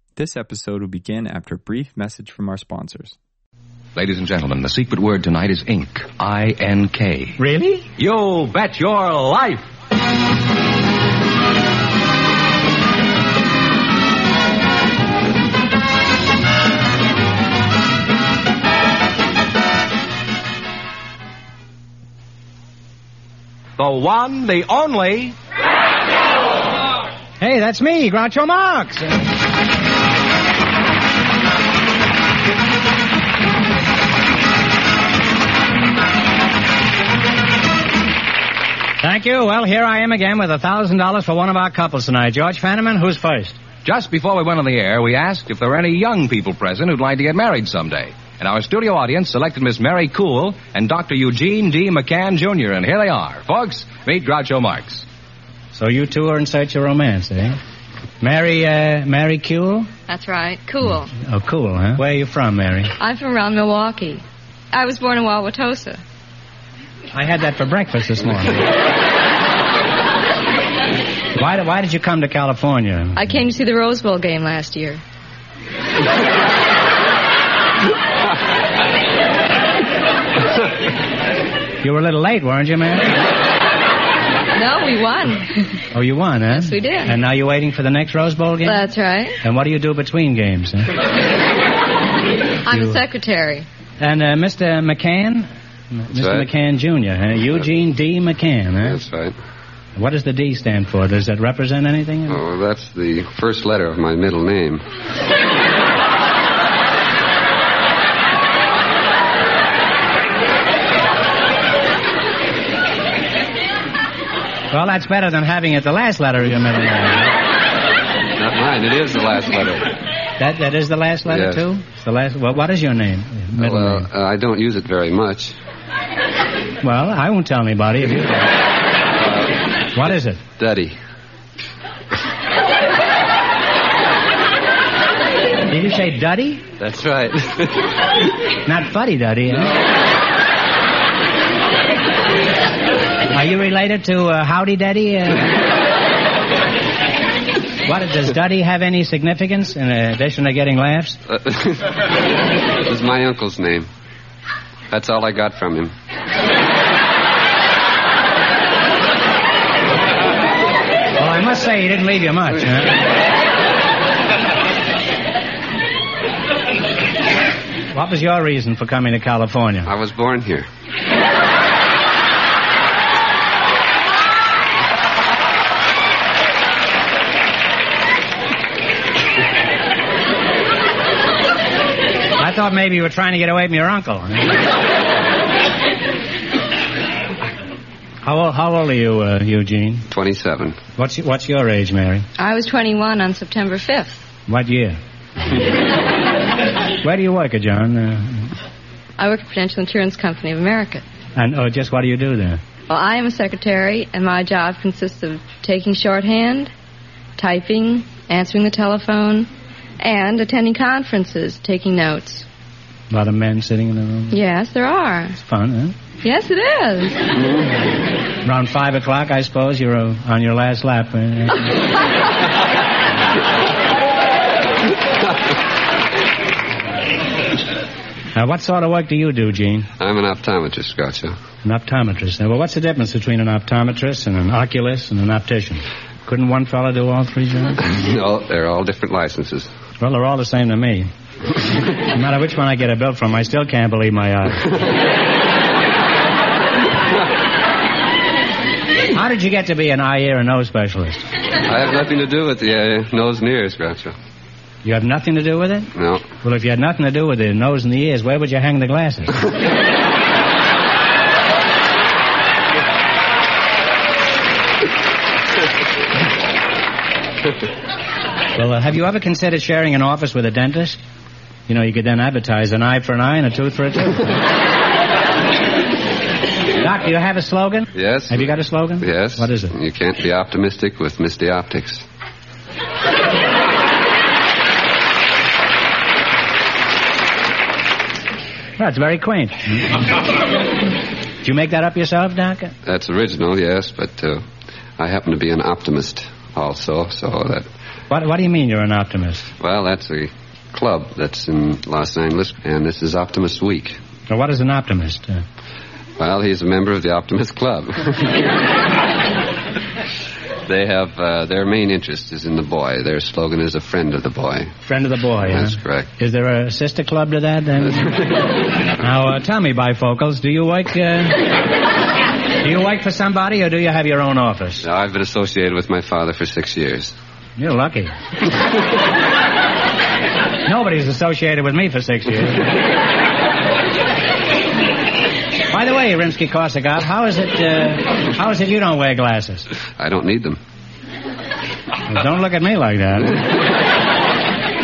This episode will begin after a brief message from our sponsors. Ladies and gentlemen, the secret word tonight is ink. I N K. Really? You bet your life. The one, the only. Hey, that's me, Groucho Marx. Thank you. Well, here I am again with a thousand dollars for one of our couples tonight. George Fanneman, who's first? Just before we went on the air, we asked if there were any young people present who'd like to get married someday. And our studio audience selected Miss Mary Cool and Dr. Eugene D. McCann, Jr., and here they are. Folks, meet Groucho Marx. So you two are in search of romance, eh? Mary, uh, Mary Kuehl? That's right. Cool. Oh, cool, huh? Where are you from, Mary? I'm from around Milwaukee. I was born in Wauwatosa. I had that for breakfast this morning. why, why did you come to California? I came to see the Rose Bowl game last year. You were a little late, weren't you, man? No, we won. Oh, you won, huh? Yes, we did. And now you're waiting for the next Rose Bowl game? That's right. and what do you do between games? Huh? I'm You- a secretary. And uh, Mr. McCann? Mr. right. McCann Jr., huh? Eugene D. McCann, huh? That's right. What does the D stand for? Does that represent anything? Oh, that's the first letter of my middle name. Well, that's better than having it the last letter of your middle name. Not mine. It is the last letter. That, that is the last letter, Yes. too? It's the last. Well, what is your name? Middle well, name. uh, I don't use it very much. Well, I won't tell anybody. If you... Uh, what is it? Duddy. Did you say Duddy? That's right. Not Fuddy Duddy. eh? Are you related to uh, Howdy Duddy? Uh... What does Duddy have any significance in addition to getting laughs? it was my uncle's name. That's all I got from him. Well, I must say he didn't leave you much. Huh? What was your reason for coming to California? I was born here. I thought maybe you were trying to get away from your uncle. How old, how old are you, uh, Eugene? 27. What's your, what's your age, Mary? I was 21 on September 5th. What year? Where do you work, uh, John? Uh, I work at Prudential Insurance Company of America. and oh, just what do you do there? Well, I am a secretary, and my job consists of taking shorthand, typing, answering the telephone, and attending conferences, taking notes. A lot of men sitting in the room. Yes, there are. Fun, huh? Yes, it is. Around five o'clock, I suppose you're uh, on your last lap. uh, now, uh, what sort of work do you do, Gene? I'm an optometrist, Groucho. An optometrist. Now, well, what's the difference between an optometrist and an oculist and an optician? Couldn't one fella do all three jobs? no, they're all different licenses. Well, they're all the same to me. no matter which one I get a bill from, I still can't believe my eyes. How did you get to be an eye, ear, and nose specialist? I have nothing to do with the uh, nose and ears, Groucho. You have nothing to do with it? No. Well, if you had nothing to do with the nose and the ears, where would you hang the glasses? well, uh, have you ever considered sharing an office with a dentist? You know, you could then advertise an eye for an eye and a tooth for a tooth. Doc, do you have a slogan? Yes? Have you got a slogan? Yes. What is it? You can't be optimistic with misty optics. Well, it's very quaint. Did you make that up yourself, Doc? That's original, yes, but uh, I happen to be an optimist also, so that, What, what do you mean you're an optimist? well, that's a club that's in Los Angeles, and this is Optimist Week. Now, what is an optimist? Uh, Well, he's a member of the Optimist Club. they have, uh, their main interest is in the boy. Their slogan is a friend of the boy. friend of the boy. huh? That's correct. Is there a sister club to that? Then? now, uh, tell me, bifocals, do you work? Uh, do you work for somebody, or do you have your own office? Now, I've been associated with my father for six years. You're lucky. Nobody's associated with me for six years. By the way, Rimsky Korsakov, how is it? Uh, how is it you don't wear glasses? I don't need them. Don't look at me like that.